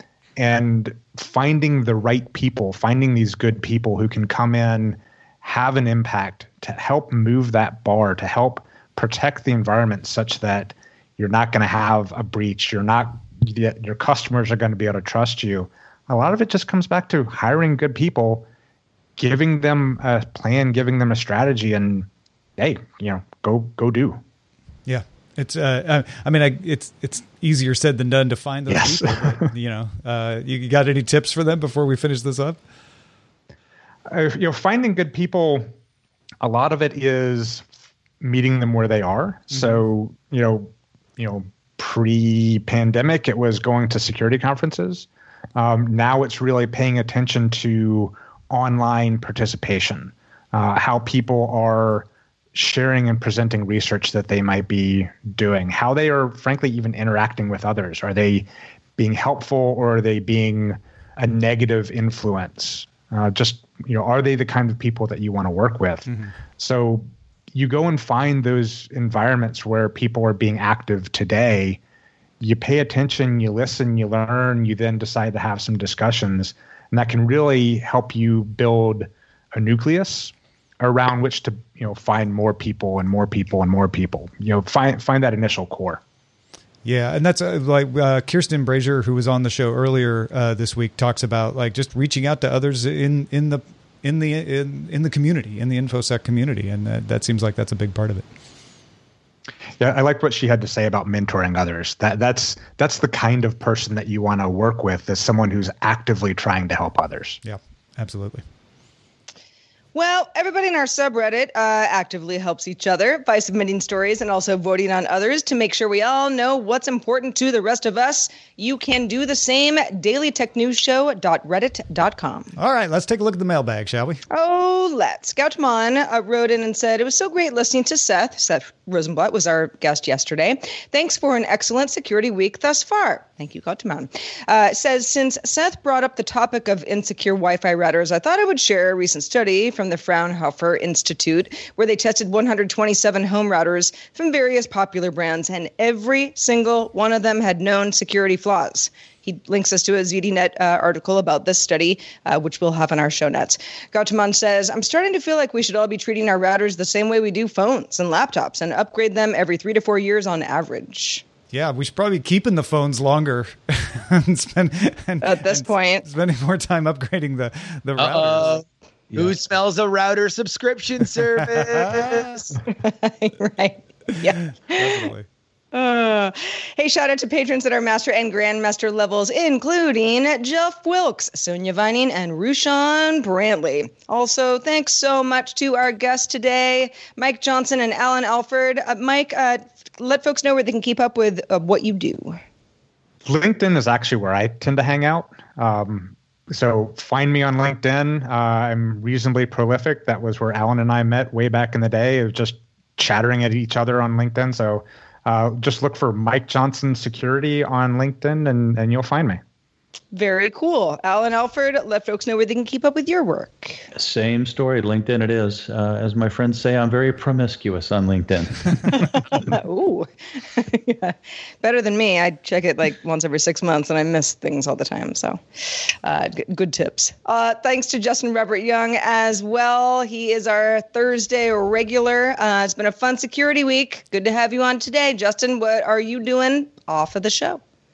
and finding the right people, finding these good people who can come in, have an impact to help move that bar, to help protect the environment, such that you're not going to have a breach. You're not your customers are going to be able to trust you. A lot of it just comes back to hiring good people, giving them a plan, giving them a strategy, and hey, you know, go go do. Yeah, it's. Uh, I mean, I, it's it's easier said than done to find those yes. people. But, you know, uh, you got any tips for them before we finish this up? Uh, you know, finding good people. A lot of it is meeting them where they are. Mm-hmm. So you know, you know, pre-pandemic, it was going to security conferences. Um, now it's really paying attention to online participation, uh, how people are sharing and presenting research that they might be doing, how they are, frankly, even interacting with others. Are they being helpful or are they being a negative influence? Uh, just you know, are they the kind of people that you want to work with? Mm-hmm. So you go and find those environments where people are being active today. You pay attention, you listen, you learn, you then decide to have some discussions, and that can really help you build a nucleus around which to you know find more people and more people and more people. You know, find find that initial core. Yeah, and that's uh, like uh, Kirsten Brazier, who was on the show earlier uh, this week, talks about like just reaching out to others in in the in the in, in the community, in the infosec community, and that, that seems like that's a big part of it. Yeah, I like what she had to say about mentoring others. That that's that's the kind of person that you want to work with, as someone who's actively trying to help others. Yeah, absolutely. Well, everybody in our subreddit uh, actively helps each other by submitting stories and also voting on others to make sure we all know what's important to the rest of us. You can do the same. At dailytechnewsshow.reddit.com. All right, let's take a look at the mailbag, shall we? Oh, let's. Gautman uh, wrote in and said, It was so great listening to Seth. Seth Rosenblatt was our guest yesterday. Thanks for an excellent security week thus far. Thank you, Gautman. Uh, says, Since Seth brought up the topic of insecure Wi Fi routers, I thought I would share a recent study from the Fraunhofer Institute, where they tested 127 home routers from various popular brands, and every single one of them had known security flaws. He links us to a ZDNet uh, article about this study, uh, which we'll have on our show notes. Gautaman says, I'm starting to feel like we should all be treating our routers the same way we do phones and laptops and upgrade them every three to four years on average. Yeah, we should probably be keeping the phones longer and spend and, at this and point spending more time upgrading the the routers. Uh-oh. Yeah. Who smells a router subscription service? right. Yeah. Definitely. Uh, hey, shout out to patrons at our master and grandmaster levels, including Jeff Wilkes, Sonia Vining, and Rushan Brantley. Also, thanks so much to our guests today, Mike Johnson and Alan Alford. Uh, Mike, uh, let folks know where they can keep up with uh, what you do. LinkedIn is actually where I tend to hang out. Um, so find me on LinkedIn. Uh, I'm reasonably prolific. That was where Alan and I met way back in the day. It was just chattering at each other on LinkedIn. So uh, just look for Mike Johnson Security on LinkedIn, and and you'll find me. Very cool. Alan Alford, let folks know where they can keep up with your work. Same story. LinkedIn it is. Uh, as my friends say, I'm very promiscuous on LinkedIn. Ooh. yeah. Better than me. I check it like once every six months and I miss things all the time. So uh, g- good tips. Uh, thanks to Justin Robert Young as well. He is our Thursday regular. Uh, it's been a fun security week. Good to have you on today. Justin, what are you doing off of the show?